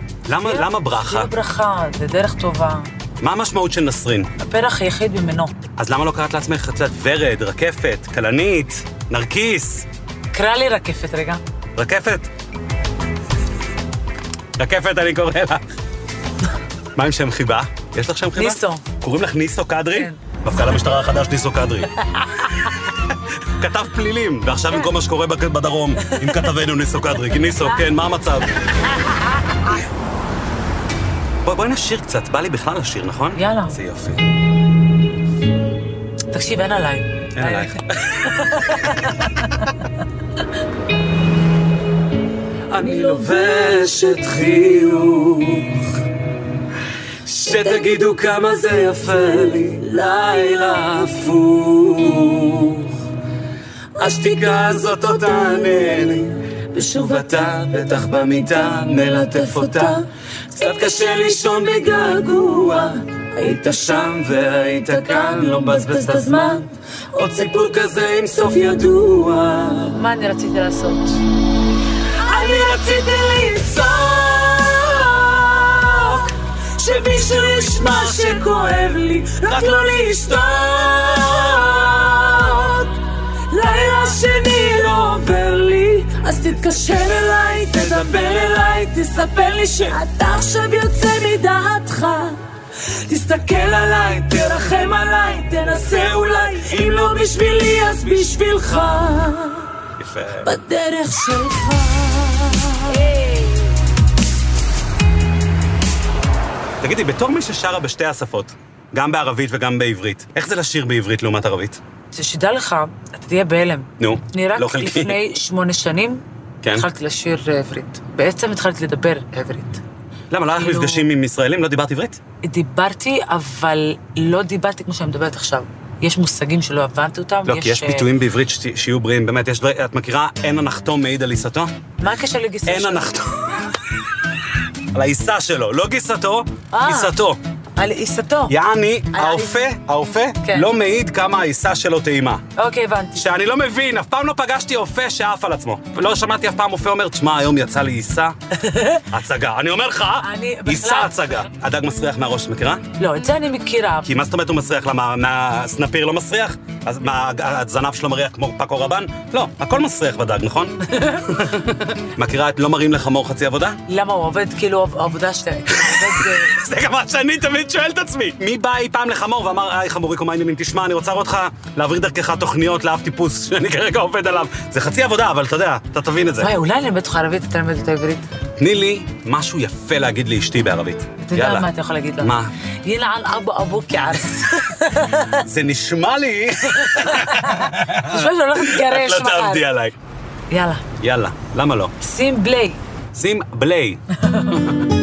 למה, כן, למה ברכה? זה ברכה, זה דרך טובה. מה המשמעות של נסרין? הפרח היחיד ממנו. אז למה לא קראת לעצמך, את יודעת, ורד, רקפת, כלנית, נרקיס, קרא לי רקפת רגע. רקפת? רקפת, אני קורא לך. מה עם שם חיבה? יש לך שם חיבה? ניסו. קוראים לך ניסו קדרי? כן. מפכ"ל המשטרה החדש ניסו קדרי. כתב פלילים, ועכשיו עם כל מה שקורה בק- בדרום, עם כתבנו ניסו קדרי. כי ניסו, אה. כן, מה המצב? בוא- בואי נשיר קצת, בא לי בכלל לשיר, נכון? יאללה. זה יופי. תקשיב, אין עליי. אין עלייך. אני לובשת חיוך, שתגידו כמה זה יפה לי, לילה הפוך. השתיקה הזאת עוד תענה לי, ושוב אתה, בטח במיטה, מלטף אותה. קצת קשה לישון בגעגוע, היית שם והיית כאן, לא מבזבז את הזמן. עוד סיפור כזה עם סוף ידוע. מה אני רציתי לעשות? אני רציתי לצעוק שמישהו ישמע שכואב לי רק לא לשתוק לילה שני לא עובר לי אז תתקשר אליי, תדבר אליי, תספר לי שאתה עכשיו יוצא מדעתך. תסתכל עליי, תרחם עליי, תנסה אולי, אם לא בשבילי אז בשבילך, יפה בדרך שלך. תגידי, בתור מי ששרה בשתי השפות גם בערבית וגם בעברית איך זה לשיר בעברית לעומת ערבית? זה שתדע לך, אתה תהיה בהלם. נו, אני רק לא חלקי. לפני שמונה שנים כן. התחלתי לשיר עברית. בעצם התחלתי לדבר עברית. למה, לא היה לך כאילו- מפגשים עם ישראלים? לא דיברת עברית? דיברתי, אבל לא דיברתי כמו שאני מדברת עכשיו. יש מושגים שלא הבנתי אותם. לא, כי יש אה, ביטויים בעברית שת- שיהיו בריאים, באמת, יש דברים, את מכירה אין הנחתום מעיד על עיסתו? מה הקשר לגיסה אין שלו? הנחתום. על העיסה שלו, לא גיסתו, אה. גיסתו. על עיסתו. יעני, על האופה, האופה, כן. לא מעיד כמה העיסה שלו טעימה. אוקיי, הבנתי. שאני לא מבין, אף פעם לא פגשתי אופה שעף על עצמו. לא שמעתי אף פעם אופה אומר, תשמע, היום יצא לי עיסה, הצגה. אני אומר לך, אני בכלל- עיסה הצגה. הדג מסריח מהראש, את מכירה? לא, את זה אני מכירה. כי מה זאת אומרת הוא מסריח? למה מהסנפיר לא מסריח? אז מה, הזנב שלו מריח כמו פאקו רבן? לא, הכל מסריח בדג, נכון? מכירה את לא מראים לחמור חצי עבודה? למה הוא עובד כאילו עב- עבודה שאתה... כאילו, עובד, אה, זה גם מה שאני תמיד שואל את עצמי. מי בא אי פעם לחמור ואמר, היי חמוריקו, מה העניינים? תשמע, אני רוצה לראות אותך להעביר דרכך תוכניות לאב טיפוס שאני כרגע עובד עליו. זה חצי עבודה, אבל אתה יודע, אתה תבין את זה. וואי, אולי אני אלמד אותך ערבית, אתה לומד אותה עברית. תני לי משהו יפה להגיד לאשתי בערבית. אתה יודע מה אתה יכול להגיד לה? מה? ילען אבו אבו כערס. אה. זה נשמע לי, תשמע שאני הולכת את להתגרש לא תעמדי מחר. עליי. יאללה, יאללה, למה לא? שים בליי. שים בליי.